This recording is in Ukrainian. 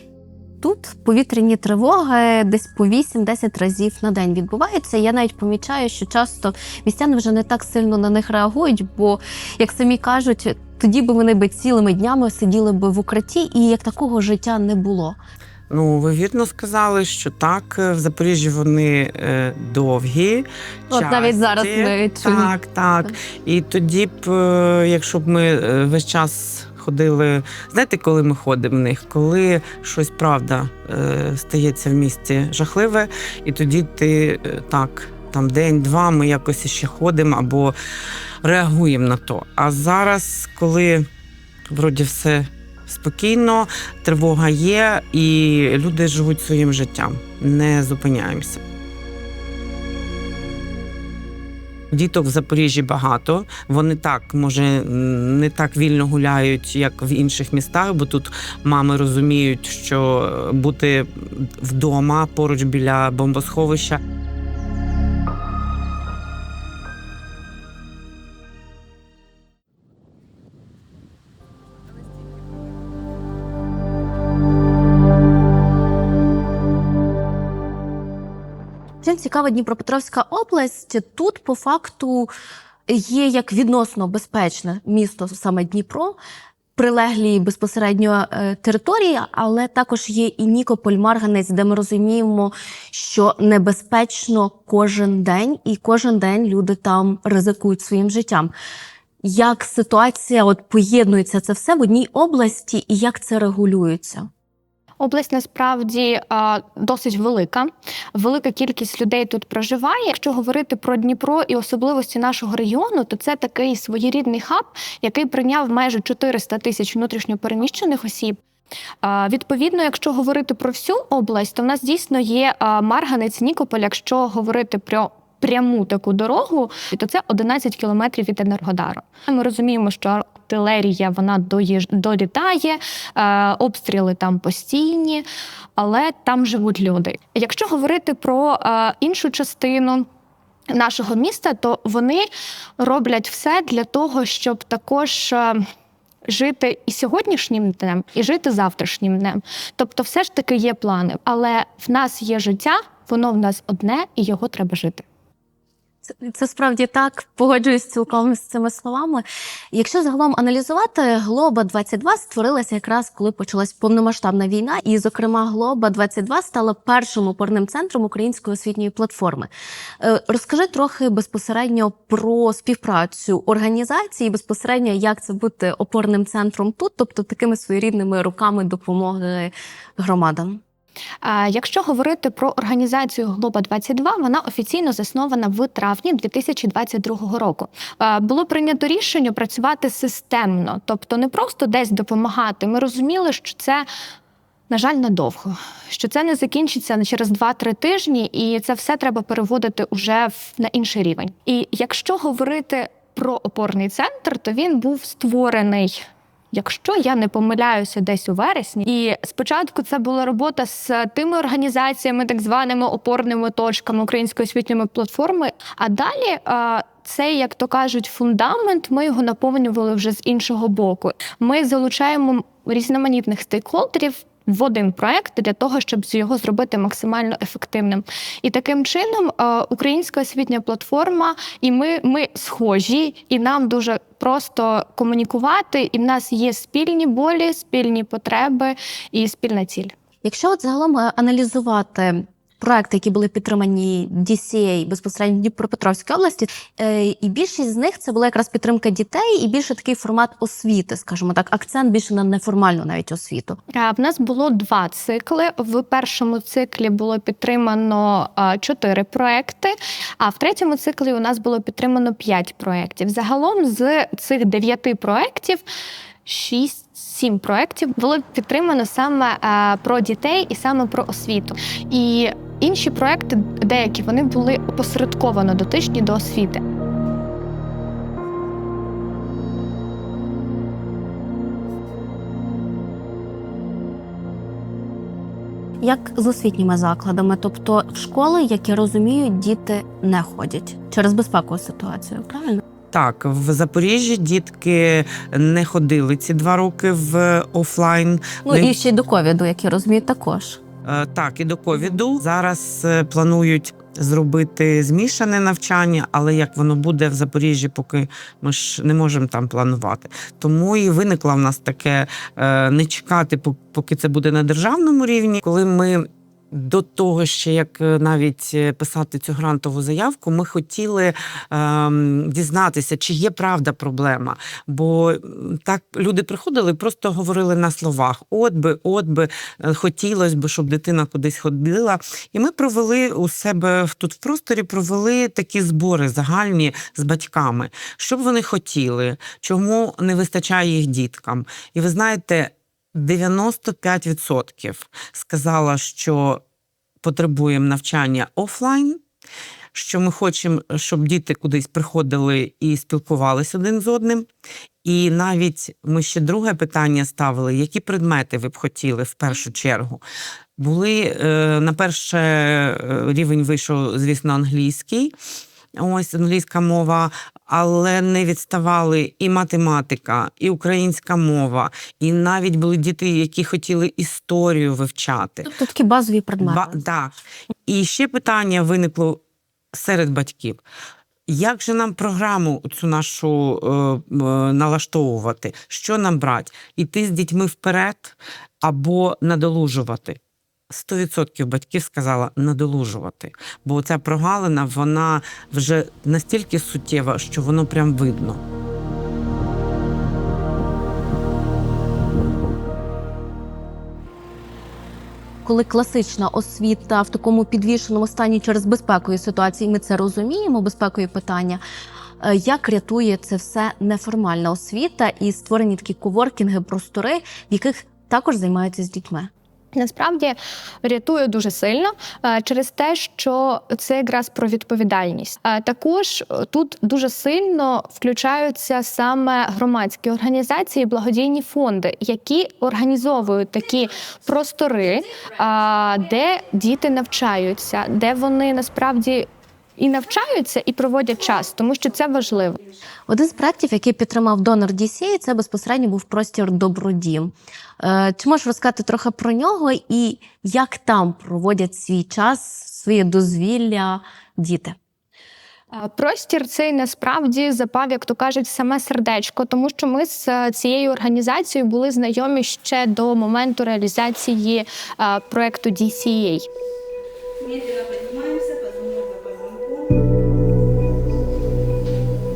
Тут повітряні тривоги десь по 8-10 разів на день відбуваються. Я навіть помічаю, що часто містяни вже не так сильно на них реагують, бо, як самі кажуть, тоді би вони би цілими днями сиділи би в укритті, і як такого життя не було. Ну, ви вірно сказали, що так, е, в Запоріжжі вони е, довгі. От навіть зараз ми чуємо. Так, так. І тоді б, е, якщо б ми е, весь час ходили, знаєте, коли ми ходимо в них, коли щось правда е, стається в місті жахливе, і тоді ти е, так, там день-два ми якось ще ходимо або реагуємо на то. А зараз, коли вроді все спокійно, тривога є, і люди живуть своїм життям, не зупиняємося. Діток в Запоріжжі багато. Вони так, може, не так вільно гуляють, як в інших містах, бо тут мами розуміють, що бути вдома поруч біля бомбосховища цікава Дніпропетровська область, тут по факту є як відносно безпечне місто саме Дніпро, прилеглі безпосередньо е, території, але також є і Нікополь, Марганець, де ми розуміємо, що небезпечно кожен день, і кожен день люди там ризикують своїм життям. Як ситуація от поєднується це все в одній області, і як це регулюється? Область насправді досить велика. Велика кількість людей тут проживає. Якщо говорити про Дніпро і особливості нашого регіону, то це такий своєрідний хаб, який прийняв майже 400 тисяч внутрішньопереміщених осіб. Відповідно, якщо говорити про всю область, то в нас дійсно є Марганець Нікополь. Якщо говорити про пряму таку дорогу, то це 11 кілометрів від Енергодару. Ми розуміємо, що артилерія вона доїж... долітає, е, обстріли там постійні, але там живуть люди. Якщо говорити про е, іншу частину. Нашого міста, то вони роблять все для того, щоб також е, жити і сьогоднішнім днем, і жити завтрашнім днем. Тобто, все ж таки є плани, але в нас є життя, воно в нас одне, і його треба жити. Це, справді так, погоджуюсь цілком з цими словами. Якщо загалом аналізувати, Глоба 22 створилася якраз коли почалась повномасштабна війна, і, зокрема, Глоба 22 стала першим опорним центром української освітньої платформи. Е, Розкажи трохи безпосередньо про співпрацю організації, безпосередньо як це бути опорним центром тут, тобто такими своєрідними руками допомоги громадам. Якщо говорити про організацію Глоба 22 вона офіційно заснована в травні 2022 року. Було прийнято рішення працювати системно, тобто не просто десь допомагати. Ми розуміли, що це. На жаль, надовго, що це не закінчиться через 2-3 тижні, і це все треба переводити уже на інший рівень. І якщо говорити про опорний центр, то він був створений Якщо я не помиляюся, десь у вересні, і спочатку це була робота з тими організаціями, так званими опорними точками української освітньої платформи. А далі а, цей, як то кажуть, фундамент, ми його наповнювали вже з іншого боку. Ми залучаємо різноманітних стейкхолдерів. В один проект для того, щоб його зробити максимально ефективним, і таким чином е, українська освітня платформа, і ми, ми схожі, і нам дуже просто комунікувати. І в нас є спільні болі, спільні потреби і спільна ціль. Якщо от загалом е, аналізувати проекти, які були підтримані DCA безпосередньо в Дніпропетровській області, е, і більшість з них це була якраз підтримка дітей, і більше такий формат освіти, скажімо так, акцент більше на неформальну навіть освіту. В нас було два цикли. В першому циклі було підтримано чотири проекти, а в третьому циклі у нас було підтримано п'ять проєктів. Загалом з цих дев'яти проєктів шість-сім проєктів було підтримано саме а, про дітей і саме про освіту. І інші проекти, деякі вони були опосередковано дотичні до освіти. Як з освітніми закладами, тобто в школи, як я розумію, діти не ходять через безпекову ситуацію, правильно? Так, в Запоріжжі дітки не ходили ці два роки в офлайн. Ну і ще й до ковіду, як я розумію, також. Е, Так, і до ковіду зараз е, планують зробити змішане навчання, але як воно буде в Запоріжжі, поки ми ж не можемо там планувати. Тому і виникло в нас таке е, не чекати, поки це буде на державному рівні, коли ми. До того, ще як е, навіть е, писати цю грантову заявку, ми хотіли ем, дізнатися, чи є правда проблема. Бо так люди приходили, просто говорили на словах: от би, от би, е, хотілося б, щоб дитина кудись ходила. І ми провели у себе тут в просторі провели такі збори загальні з батьками, що б вони хотіли, чому не вистачає їх діткам. І ви знаєте, 95% сказала, що потребуємо навчання офлайн. Що ми хочемо, щоб діти кудись приходили і спілкувалися один з одним. І навіть ми ще друге питання ставили: які предмети ви б хотіли в першу чергу? Були е, на перше е, рівень вийшов, звісно, англійський. Ось англійська мова, але не відставали і математика, і українська мова, і навіть були діти, які хотіли історію вивчати. Тобто такі базові предмети. Ба, да. І ще питання виникло серед батьків. Як же нам програму цю нашу е, е, налаштовувати? Що нам брати? Іти з дітьми вперед або надолужувати? 100% батьків сказала надолужувати, бо ця прогалина вона вже настільки суттєва, що воно прям видно. коли класична освіта в такому підвішеному стані через безпекові ситуації, ми це розуміємо, безпекові питання. е, Як рятує це все неформальна освіта і створені такі коворкінги, простори, в яких також займаються з дітьми? Насправді рятує дуже сильно е, через те, що це якраз про відповідальність. Е, Також е, тут дуже сильно включаються саме громадські організації, благодійні фонди, які організовують такі простори, де діти навчаються, де вони насправді. І навчаються, і проводять час, тому що це важливо. Один з проєктів, який підтримав донор DCA, це безпосередньо був простір Добродім. Е, Чи можеш розказати трохи про нього і як там проводять свій час, своє дозвілля діти? Е, Простір цей насправді запав, як то кажуть, саме сердечко, тому що ми з е, цією організацією були знайомі ще до моменту реалізації е, проекту DCA.